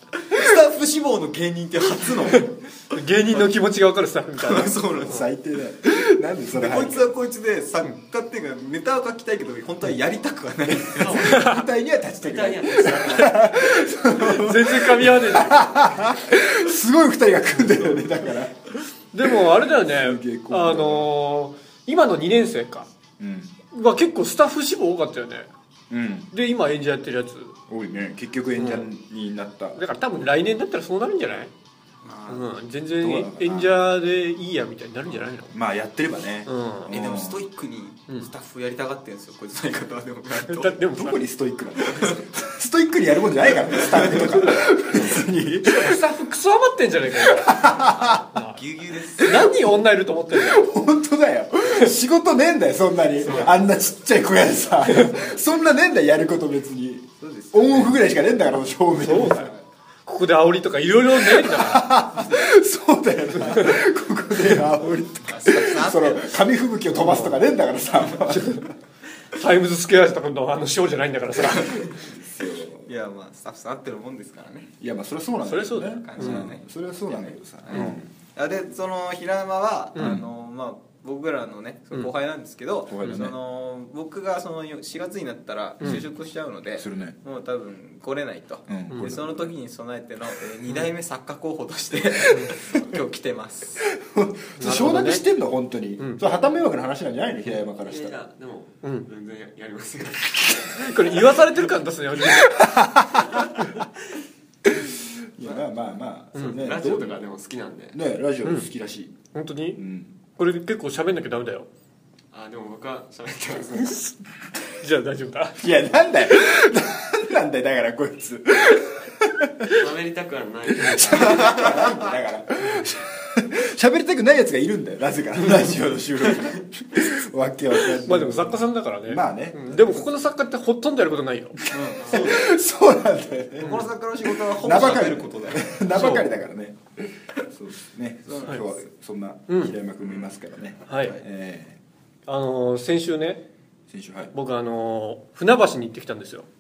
スタッフ志望の芸人って初の芸人の気持ちが分かるスタッフみ たいなそうなんですよ最低だよなんでそれでこいつはこいつで作家っていうかネタは書きたいけど本当はやりたくはない舞台には立ちたく舞な台にいは立全然ち噛み合わねえじゃんすごい二人が組んでるよねだからでもあれだよねすげえ怖いあのー今の2年生かうんは結構スタッフ志望多かったよねうんで今演者やってるやつ多いね結局演者になった、だから多分来年だったらそうなるんじゃないうん、全然どうなのか演な者でいいやみたいになるんじゃないのまあやってればね、うえでもストイックにスタッフやりたがってるんですよこいつの相方はでもなんんとだでもどさこにストイックなのストイックにやるもんじゃないからねスタッフとか別にスタッフクソ余ってんじゃねえかよぎゅうぎゅうです何人女いると思ってんだよ本当だよ仕事ねえんだよそんなにあんなちっちゃい小屋でさそんなねえんだよやること別にそうですオンオフぐらいしかねえんだから正面そうだよここで煽りとかいろいろねえんだかそうだよなここで煽りとかその紙吹雪を飛ばすとかねえんだからさらタイムズスクエアとかのあのショーじゃないんだからさいやまあスタッフさんあってるもんですからねいやまあそりゃそうなんだけどそりゃそうだよ感じはね、それはそうなんだけどさ、あでその平山は、あのまあ僕らのねその後輩なんですけど、後輩だねその僕がそのよ4月になったら就職しちゃうので、するねもう多分来れないと、うん来れなでいその時に備えての、え2代目作家候補として今日来てます それ承諾してんの本当に、それはた迷惑の話なんじゃないの平山からしたいらやでもん全然やりますよこれ言わされてる感出すね俺いまあまあまあ、そうねラジオとかでも好きなんでねラジオ好きらしい、本当うにんこれ結構喋んなきゃダメだよあでも僕は喋ってます じゃあ大丈夫だいやなんだよ なんだよだからこいつ喋りたくはないだから 喋りたくないやつがいるんだよなぜかラジオの収録にわけわかんないまあでも作家さんだからねまあねうんでもここの作家ってほとんどやることないよそうなんだよねこの作家の仕事はほぼ名ばか喋りることだよ名ばかりだからねそうですね今日はそんな平山君もいますからね、はいえあのー先週ねー、先週はい、僕あのー船橋に行ってきたんですよ